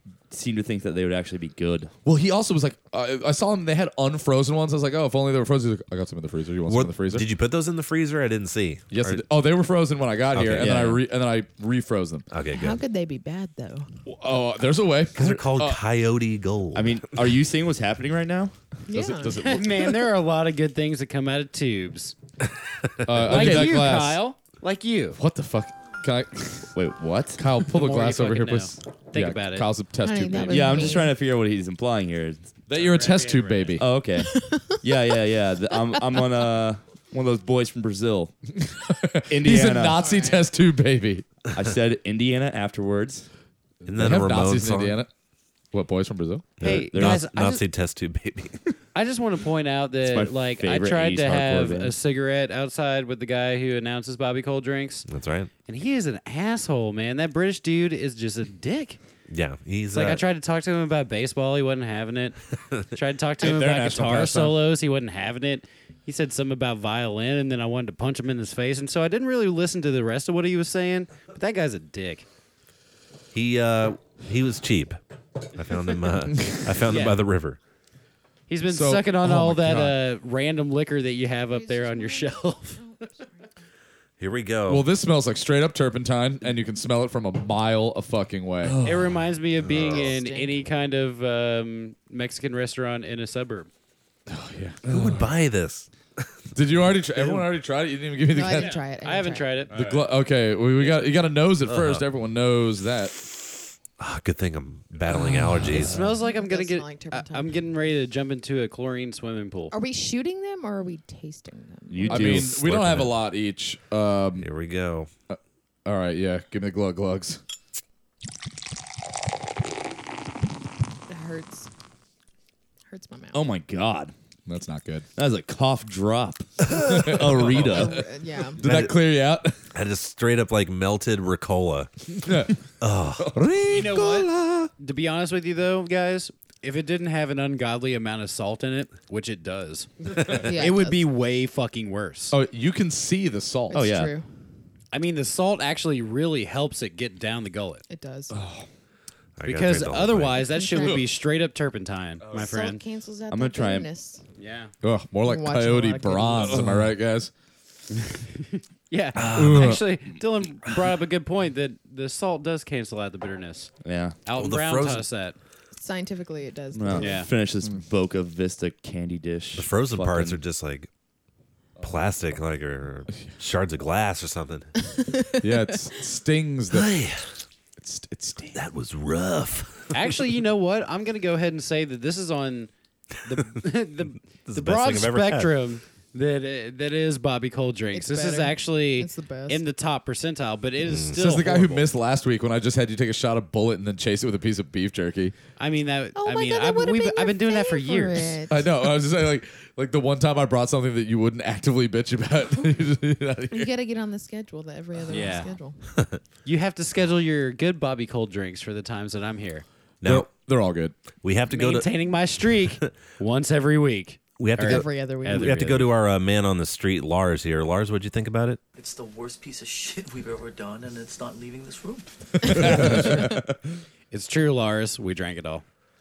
seemed to think that they would actually be good. Well, he also was like, I I saw him. They had unfrozen ones. I was like, oh, if only they were frozen. He's like, I got some in the freezer. You want some What- in the freezer? Did you put those in the freezer? I didn't see. Yes. Or- I did. Oh, they were frozen when I got here, Okay. and then I Yeah. re- and then I refroze them. Okay, How good. could they be bad though? Oh, there's a way. Uh, They're called Coyote Gold. I mean, are you seeing what's happening right now? Does yeah. it? Does it look Man, there are a lot of good things that come out of tubes. uh, Like under that you, glass. Kyle. Like you. What the fuck? Can I? Wait, what? Kyle, pull the, more you glass over here, fucking please. know. Think about it. Kyle's a test Honey, tube that baby. was Yeah, I'm me. just trying to figure out what he's implying here. That you're a test tube baby. Oh, okay. yeah, yeah, yeah. The- I'm I'm on uh one of those boys from Brazil. Indiana. He's a Nazi test tube baby. I said Indiana afterwards. Isn't They that a have Ramon Nazis in song? Indiana. What boys from Brazil? Hey, they're guys, I just, Nazi test tube baby. I just want to point out my that like I favorite tried 80s to hardcore have band. a cigarette outside with the guy who announces Bobby Cold drinks, That's right. and he is an asshole, man. That British dude is just a dick. Yeah, he's Like uh, I tried to talk to him about baseball, he wasn't having it. tried to talk to him they're about national guitar pastime. solos, he wasn't having it. He said something about violin, and then I wanted to punch him in his face, and so I didn't really listen to the rest of what he was saying. But that guy's a dick. He uh, he was cheap. I found him. Uh, I found him Yeah. by the river. He's been So- sucking on oh all my that God. uh, random liquor that you have up there on your shelf. Here we go. Well, this smells like straight up turpentine, and you can smell it from a mile a fucking way. Oh. uh, It reminds me of being in any kind of um, Mexican restaurant in a suburb. Oh, Who would buy this? Did you already? Try, everyone already tried it. You didn't even give me the. No, I didn't try it. I haven't tried it. The glo- okay, we, we got you. Got to nose it first. Uh-huh. Everyone knows that. Ah, good thing I'm battling Ah. It allergies. smells like I'm It gonna does get. smell like I, turpentine. I'm getting ready to jump into a chlorine swimming pool. Are we shooting them or are we tasting them? You do. I mean, we slurping don't have it. a lot each. Um, Here we go. all right, yeah. Give me the glug glugs. It hurts. Hurts my mouth. oh my god, That's not good. that was a cough drop. Arita. Uh, yeah. Did that clear you out? I just straight up like melted Ricola. You know what? To be honest with you, though, guys, if it didn't have an ungodly amount of salt in it, which it does, Yeah, it would does. be way fucking worse. oh, you can see the salt. It's True. I mean, the salt actually really helps it get down the gullet It does. I gotta because drink the whole thing. otherwise that That's shit right. would be straight up turpentine, my Oh, Salt friend. cancels out. I'm gonna the try it. bitterness. Yeah, Ugh, more like I'm watching a coyote lot of good bronze. Am I right, guys? yeah. Actually, Dylan brought up a good point that the salt does cancel out the bitterness. yeah. Out Well, the Brown frozen- taught us that. Scientifically, it does. Well, Yeah. Finish this Boca Vista candy dish. The frozen parts are Fucking- just like plastic, like or shards of glass or something. Yeah, it stings. The, Hey, it's, it stings. that was rough. Actually, you know what? I'm gonna go ahead and say that this is on the the, the, is the best broad thing I've ever had. spectrum that uh, that is Bobby Cold drinks. It's this is better. actually It's the best. in the top percentile, but it is still. Mm. Says the guy horrible. who missed last week when I just had you take a shot of bullet and then chase it with a piece of beef jerky. I mean that. Oh I my mean, god, I've, that would have we've- been. I've your been doing that for years. favorite. I know. I was just saying, like, like the one time I brought something that you wouldn't actively bitch about. You're not You here. got to get on the schedule. The every other Yeah. yeah. schedule. You have to schedule your good Bobby Cold drinks for the times that I'm here. they're, Now they're all good. we have to go to Maintaining my streak once every week. we have to go, Every other week. we have to go to our uh, man on the street, Lars. Here, Lars, what'd you think about it? It's the worst piece of shit we've ever done, and it's not leaving this room. It's true, Lars. We drank it all.